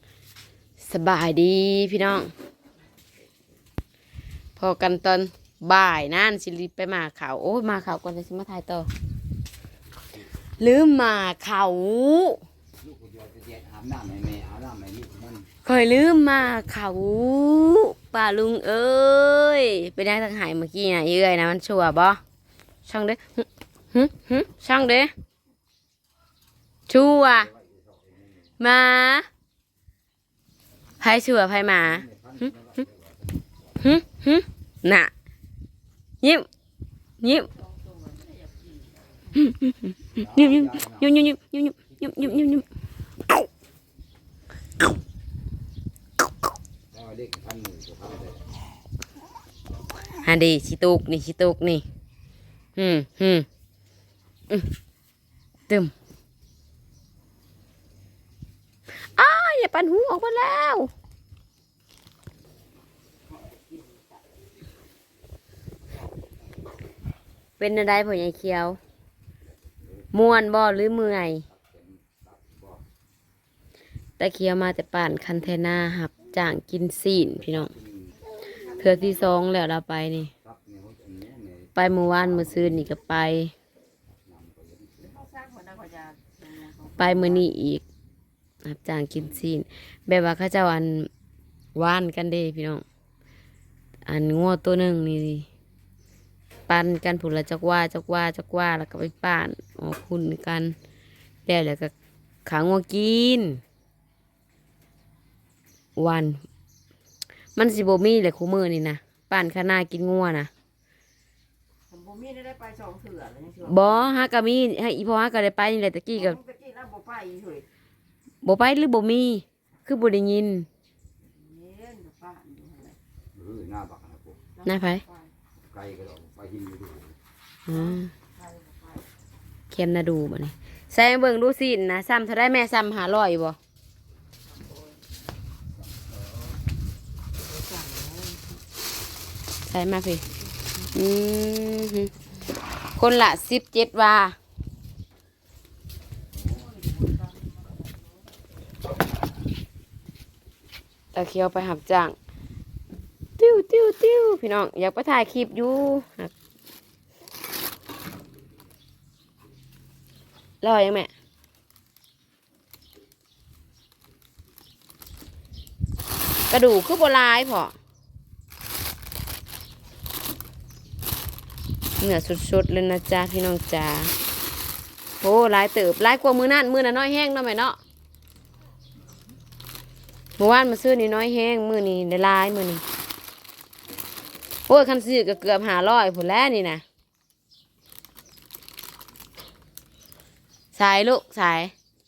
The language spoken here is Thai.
สบายดีพี่น้อง พอกันตอนบ่ายนั่นสิริไปมาเขาโอ้ยมาเขาก่อนจะสิมาถ่ายต่อลืมมาเขาค่อาบน้ำให้ลูกมันคยลืมมาเขาป้าลุงเอ้ยไปได้ทางหายเมื่อกี้นะเอ้ยนะมันชัวบ่ช่างเด้หึหึช่างเด้ชัวมา ไผชัวร์ไผมาหึหึหน่ะยิ้มยิ้มยิ้มยิ้มยิ้มยิ้มยิ้มยิ้มยิ้มยิ้มยิ้มยิ้มแล้วเด็กพันหนึ่งก็พันเลยฮันดีชิตุกนี่ชิตุกนี่อืมอืมอืมตึม อย่าปันหูออกมาแล้วเป็นอะไรพ่อใหญ่เขียวม่วนบ่หรือเมื่อยตะเคียวมาแต่ป่านคันเทนาหับจ่างกินซีนพี่น้องเทือที่สองแล้วเราไปนี่ ไปเมื่อวานเมื่อซื้อนี่ก็ไป ไปเมื่อนี้อีก รับจ้างกินซีน แบบว่าเขาเจ้าอันว่านกันเด้พี่น้อง อันงัวตัวหนึ่งนี่ปันกันผุนละจักว่าจักว่าจักว่าแล้วก็ไปป้านออกคุณกันแล้วแล้วก็ขางัวกิน วัน มันสิบมีเลยคู่มือนี่นะป้านข้างหน้ากินงัวนะผมบ่มีได้ได้ไปสองเถื่อแล้วยังเชื่อบ่ฮากะมีให้อีพ่อฮากะได้ไปนี่แหละตะกี้กับตะกี้แล้วบ่ไปเฮ้ย บ่ไปหรือบ่มี คือบ่ได้ยินเย็นกับป้าอยู่หั่นแหละเออหน้าบักนะพวกหน้าไผไกลก็ดอกไปหินอยู่ดูอ๋อไปบ่ไปเข็มนาดูบ่นี่ใส่เบิ่งดูสินะซ้ำเท่าได้แม่ซ้ำหาร้อยบ่ใส่มาพี่อืมฮึคนละ17ว่า ตะเคียวไปหับจ้างติ้วติ้วติ้วพี่น้องอยากไปถ่ายคลิปอยู่หักรอยังแม่กระดูกคือโบรายพอเหนือสุดๆเลยนะจ๊ะพี่น้องจ๋าโอ้ลายเติบลายกว่ามือนั่นมือน่ะน้อยแห้งเนาะแม่เนาะ มื่อวานมาซื้อนี่น้อยแห้งมือนี่ได้ลายมือนี่โอ้ยคันซื้อก็เกือบหาร้อยผลแล้วนี่นะสายลูกสาย